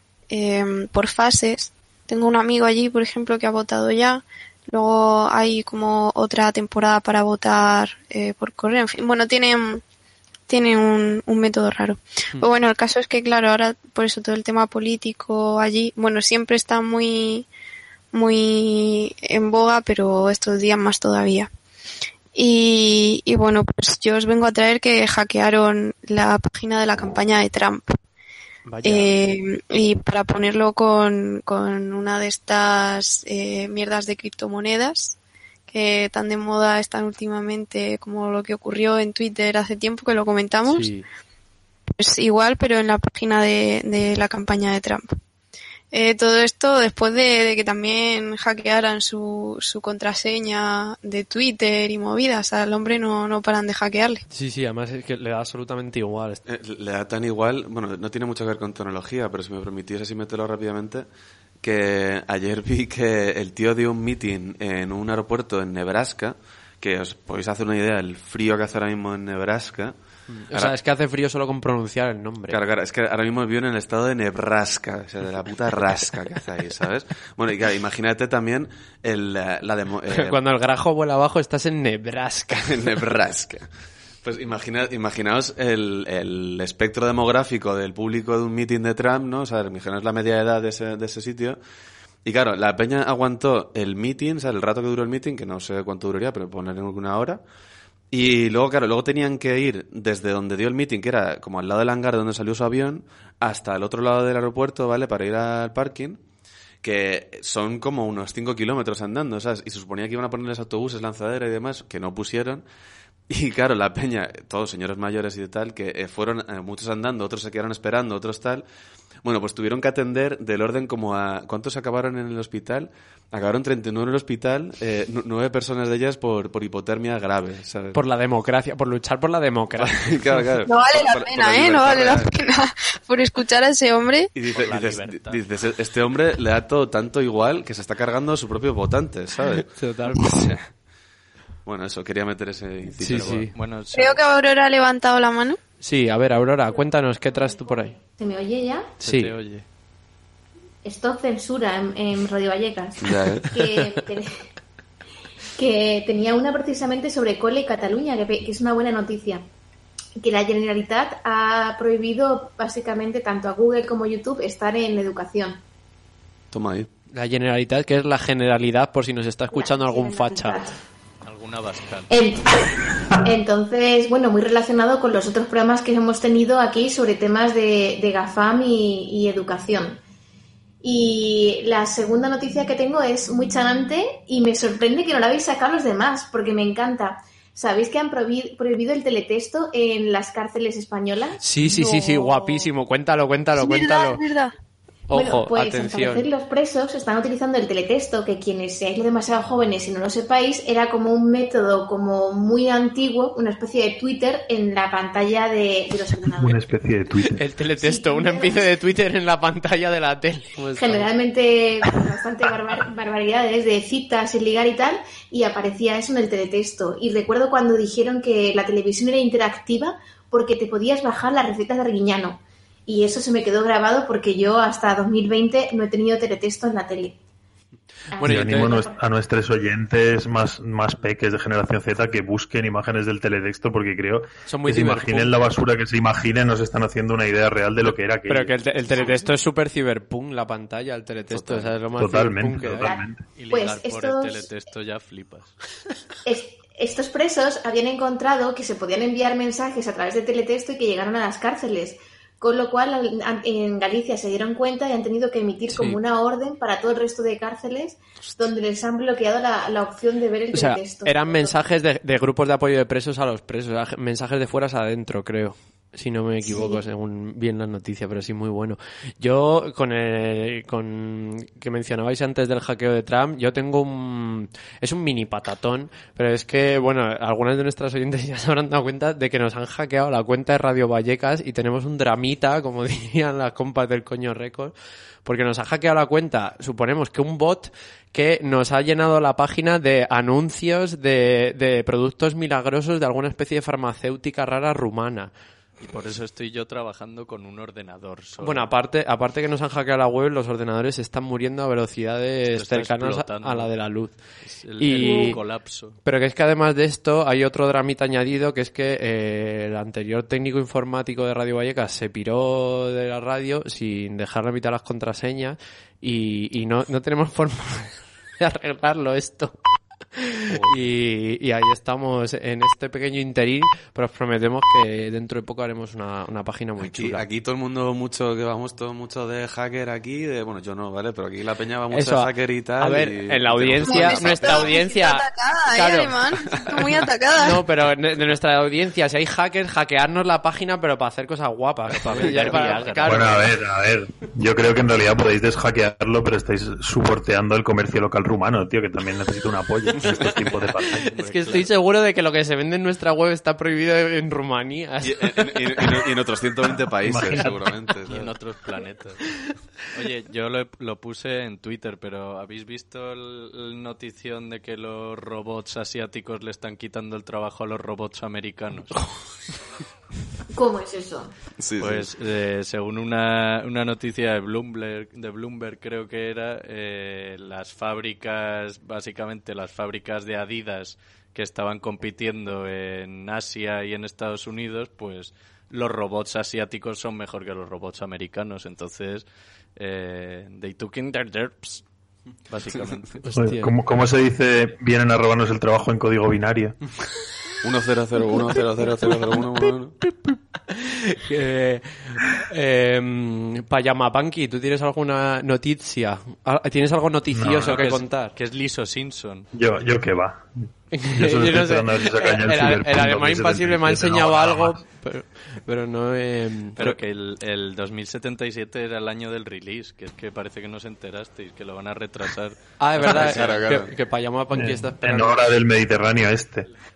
em, por fases. Tengo un amigo allí, por ejemplo, que ha votado ya. Luego hay como otra temporada para votar eh, por correo. En fin, bueno, tienen, tienen un, un método raro. Pero bueno, el caso es que, claro, ahora por eso todo el tema político allí, bueno, siempre está muy, muy en boga, pero estos días más todavía. Y, y bueno, pues yo os vengo a traer que hackearon la página de la campaña de Trump. Eh, y para ponerlo con, con una de estas eh, mierdas de criptomonedas que tan de moda están últimamente como lo que ocurrió en Twitter hace tiempo que lo comentamos, Sí. pues igual pero en la página de, de la campaña de Trump. Eh, todo esto después de, de que también hackearan su, su contraseña de Twitter y movidas. Al hombre no, no paran de hackearle. Sí, sí, además es que le da absolutamente igual. Eh, le da tan igual, bueno, no tiene mucho que ver con tecnología, pero si me permitís así meterlo rápidamente, que ayer vi que el tío dio un meeting en un aeropuerto en Nebraska, que os podéis hacer una idea del frío que hace ahora mismo en Nebraska. O sea, es que hace frío solo con pronunciar el nombre. Claro, claro, es que ahora mismo vivo en el estado de Nebraska, o sea, de la puta rasca que hace ahí, ¿sabes? Bueno, y claro, imagínate también el, eh, la demo, eh, Cuando el grajo vuela abajo estás en Nebraska. en Nebraska. Pues imagina, imaginaos el, el espectro demográfico del público de un meeting de Trump, ¿no? O sea, imaginaos la media edad de ese, de ese sitio. Y claro, la peña aguantó el meeting, o sea, el rato que duró el meeting, que no sé cuánto duraría, pero poner en alguna hora. Y luego, claro, luego tenían que ir desde donde dio el meeting, que era como al lado del hangar donde salió su avión, hasta el otro lado del aeropuerto, ¿vale? Para ir al parking que son como unos 5 kilómetros andando, ¿sabes? Y se suponía que iban a ponerles autobuses, lanzadera y demás, que no pusieron. Y claro, la peña, todos señores mayores y de tal, que eh, fueron eh, muchos andando, otros se quedaron esperando, otros tal. Bueno, pues tuvieron que atender del orden como a... ¿Cuántos acabaron en el hospital? Acabaron 39 en el hospital, eh, nu- nueve personas de ellas por, por hipotermia grave, ¿sabes? Por la democracia, por luchar por la democracia. Claro, claro. No vale la Por- por pena, la ¿eh? No vale la pena por escuchar a ese hombre. Y dice- Por la dices, libertad. dices, este hombre le da todo tanto igual que se está cargando a su propio votante, ¿sabes? Totalmente. Bueno, eso, quería meter ese inciso. Sí, sí. Bueno, se- Creo que Aurora ha levantado la mano. Sí, a ver, Aurora, cuéntanos, ¿qué traes tú por ahí? ¿Se me oye ya? se Sí. te oye. Esto censura en, en Radio Vallecas. Ya, ¿eh? que, ten- que tenía una precisamente sobre Cole y Cataluña, que, que es una buena noticia. Que la Generalitat ha prohibido básicamente tanto a Google como YouTube estar en educación. Toma ahí. La Generalitat, que es la generalidad, por si nos está escuchando La algún facha. Alguna bastante. En- Entonces, bueno, muy relacionado con los otros programas que hemos tenido aquí sobre temas de, de GAFAM y, y educación. Y la segunda noticia que tengo es muy chanante y me sorprende que no la habéis sacado los demás, porque me encanta. ¿Sabéis que han prohibi- prohibido el teletexto en las cárceles españolas? Sí, sí, sí, sí, guapísimo. Cuéntalo, cuéntalo, es verdad, cuéntalo. es verdad. Ojo, bueno, pues al atención. parecer los presos están utilizando el teletexto, que quienes seáis demasiado jóvenes y no lo sepáis, era como un método como muy antiguo, una especie de Twitter en la pantalla de, de los Una ordenadores. especie de Twitter. El teletexto, Sí, un empiece de Twitter en la pantalla de la tele. Generalmente con bastante barbar- barbaridades de citas sin ligar y tal, y aparecía eso en el teletexto. Y recuerdo cuando dijeron que la televisión era interactiva porque te podías bajar las recetas de Arguiñano. Y eso se me quedó grabado porque yo hasta 2020 no he tenido teletexto en la tele. Bueno, y animo a nuestros oyentes más, más peques de generación Z que busquen imágenes del teletexto porque creo Son muy que se imaginen la basura que se imaginen, nos están haciendo una idea real de lo que era aquello. Pero que el, te- el teletexto es súper ciberpunk, la pantalla, el teletexto, Total. o sea, es lo más Totalmente, hay. totalmente. Y Pues ligar por estos- el teletexto ya flipas. Es- estos presos habían encontrado que se podían enviar mensajes a través de teletexto y que llegaron a las cárceles. Con lo cual, en Galicia se dieron cuenta y han tenido que emitir Sí. como una orden para todo el resto de cárceles donde les han bloqueado la, la opción de ver el O sea, eran mensajes de, de grupos de apoyo de presos a los presos, mensajes de fueras adentro, creo. Si no me equivoco, Sí. según bien la noticia, pero sí muy bueno. Yo, con el, con que mencionabais antes del hackeo de Trump, yo tengo un, es un mini patatón, pero es que, bueno, algunas de nuestras oyentes ya se habrán dado cuenta de que nos han hackeado la cuenta de Radio Vallecas y tenemos un dramita, como dirían las compas del coño récord, porque nos ha hackeado la cuenta, suponemos que un bot que nos ha llenado la página de anuncios de, de productos milagrosos de alguna especie de farmacéutica rara rumana. Y por eso estoy yo trabajando con un ordenador solo. Bueno, aparte, aparte que nos han hackeado la web, los ordenadores están muriendo a velocidades cercanas a, la de la luz. Es el, y- el colapso. Pero que es que además de esto hay otro dramita añadido que es que eh, el anterior técnico informático de Radio Vallecas se piró de la radio sin dejarle mitad las contraseñas y, y no, no tenemos forma de arreglarlo esto. Y, y ahí estamos en este pequeño interín, pero os prometemos que dentro de poco haremos una, una página muy Aquí, chula. aquí todo el mundo mucho, que vamos todo mucho de hacker aquí, de, bueno, yo no, ¿vale? Pero aquí la peña va mucho Eso, de hacker y tal. a ver, y- en la audiencia, nuestra audiencia... Atacada, ¿eh, Claro. muy atacada. No, pero de, nuestra audiencia, si hay hackers, hackearnos la página, pero para hacer cosas guapas. Para Ya, vender para- claro. Bueno, a ver, a ver. Yo creo que en realidad podéis deshackearlo, pero estáis soporteando el comercio local rumano, tío, que también necesita un apoyo estos tiempos de pandemia. Es que estoy seguro de que lo que se vende en nuestra web está prohibido en Rumanía. Y, en- y- y en otros 120 países, Imagínate. seguramente. Y en ¿sabes? otros planetas. Oye, yo lo, lo puse en Twitter, pero ¿habéis visto el notición de que los robots asiáticos le están quitando el trabajo a los robots americanos? ¿Cómo es eso? Sí, sí. Pues eh, según una, una noticia de Bloomberg, de Bloomberg creo que era, eh, las fábricas, básicamente las fábricas de Adidas que estaban compitiendo en Asia y en Estados Unidos, pues los robots asiáticos son mejor que los robots americanos. Entonces, eh, they took in their derps, básicamente. ¿Cómo, cómo se dice vienen a robarnos el trabajo en código binario? 100100011. Eh, eh, Payamapanqui, ¿tú tienes alguna noticia? Ah, ¿Tienes algo noticioso No, que es- contar? que es Liso Simpson. Yo, yo qué va. Yo solo si sacan ya el el, el alemán impasible me ha 2077, enseñado no, algo, pero, pero no he... Pero que el, el 2077 era el año del release, que es que parece que no os enterasteis, que lo van a retrasar. Ah, es verdad, Claro, eh, claro. que, que Payama Panqui está En esperando. hora del Mediterráneo este.